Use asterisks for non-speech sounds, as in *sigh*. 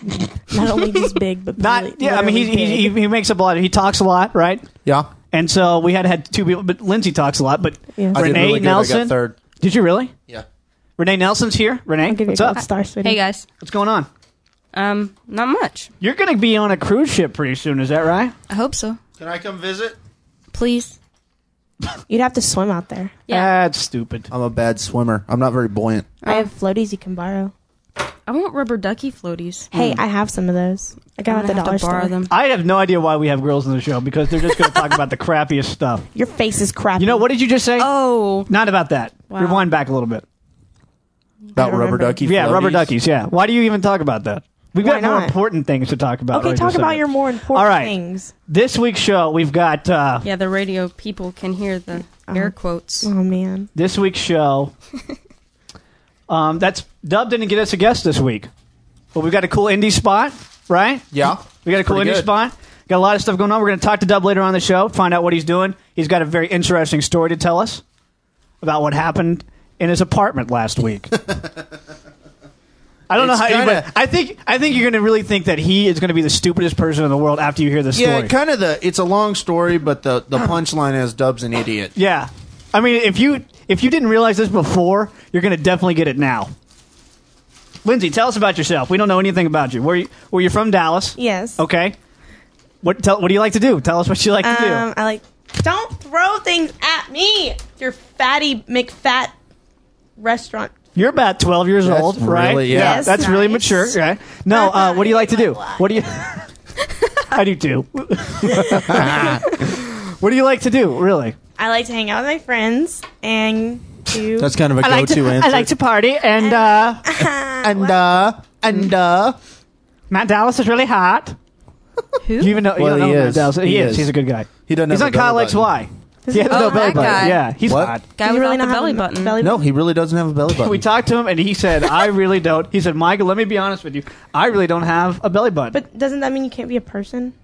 Not only he's big, *laughs* but not really- yeah. I mean, he, literally he he big. he makes up a lot. He talks a lot, right? yeah. And so we had had two people, but Lindsay talks a lot. But Yeah. I did Renee really good. Nelson. I got third. Did you really? Yeah. Renee Nelson's here. Renee, I'll give you a what's gold up? star, sweetie. Hey guys, What's going on? um, not much. You're going to be on a cruise ship pretty soon. Is that right? I hope so. Can I come visit? Please. Uh, You'd have to swim out there. Yeah. That's stupid. I'm a bad swimmer. I'm not very buoyant. I have floaties you can borrow. I want rubber ducky floaties. Hey, Hmm. I have some of those. I got I'm them at the gonna dollar have to borrow store. them. I have no idea why we have girls on the show because they're just going to talk about the *laughs* crappiest stuff. Your face is crap. You know, what did you just say? Oh, Not about that. Wow. Rewind back a little bit. About rubber remember. ducky. Yeah, floaties. rubber duckies. Yeah. Why do you even talk about that? We've Why got more not? important things to talk about. Okay, right talk this about second. your more important All right. things. This week's show, we've got uh, yeah. The radio people can hear the air quotes. Oh man. this week's show. um, that's Dub didn't get us a guest this week, but we've got a cool indie spot, right? Yeah. We got a cool Pretty indie good. spot. Got a lot of stuff going on. We're going to talk to Dub later on the show, find out what he's doing. He's got a very interesting story to tell us about what happened in his apartment last week. I don't It's know how you, but kinda- I think I think you're going to really think that he is going to be the stupidest person in the world after you hear this Yeah, story. kind of the. It's a long story, but the the punchline is Dub's an idiot. yeah. I mean, if you if you didn't realize this before, you're going to definitely get it now. Lindsay, tell us about yourself. We don't know anything about you. Where you, where you from? Dallas. Yes. Okay. What tell, What do you like to do? Tell us what you like to do. Um, I like. Don't throw things at me. Your fatty McFat restaurant. You're about 12 years That's old, right? really- yeah. Yes, that's really nice. mature, right? No, uh, what do you like to do? What do you? *laughs* I do *laughs* too. what do you like to do, really? I like to hang out with my friends and do. That's kind of a go-to answer. to party, and uh, and uh, and uh, Matt Dallas is really hot. Who? You even know? you Well, don't he know Matt is. Dallas. He, He is. is. He's a good guy. He doesn't He's have on a belly Kyle X button. Y. He has Oh, no belly that button. guy. Yeah, he's What? hot. Guy Do you without really the not have belly a button. belly no, he really doesn't have a belly button. We talked to him, and he said, "I really don't." He said, "Michael, let me be honest with you. I really don't have a belly button." But doesn't that mean you can't be a person?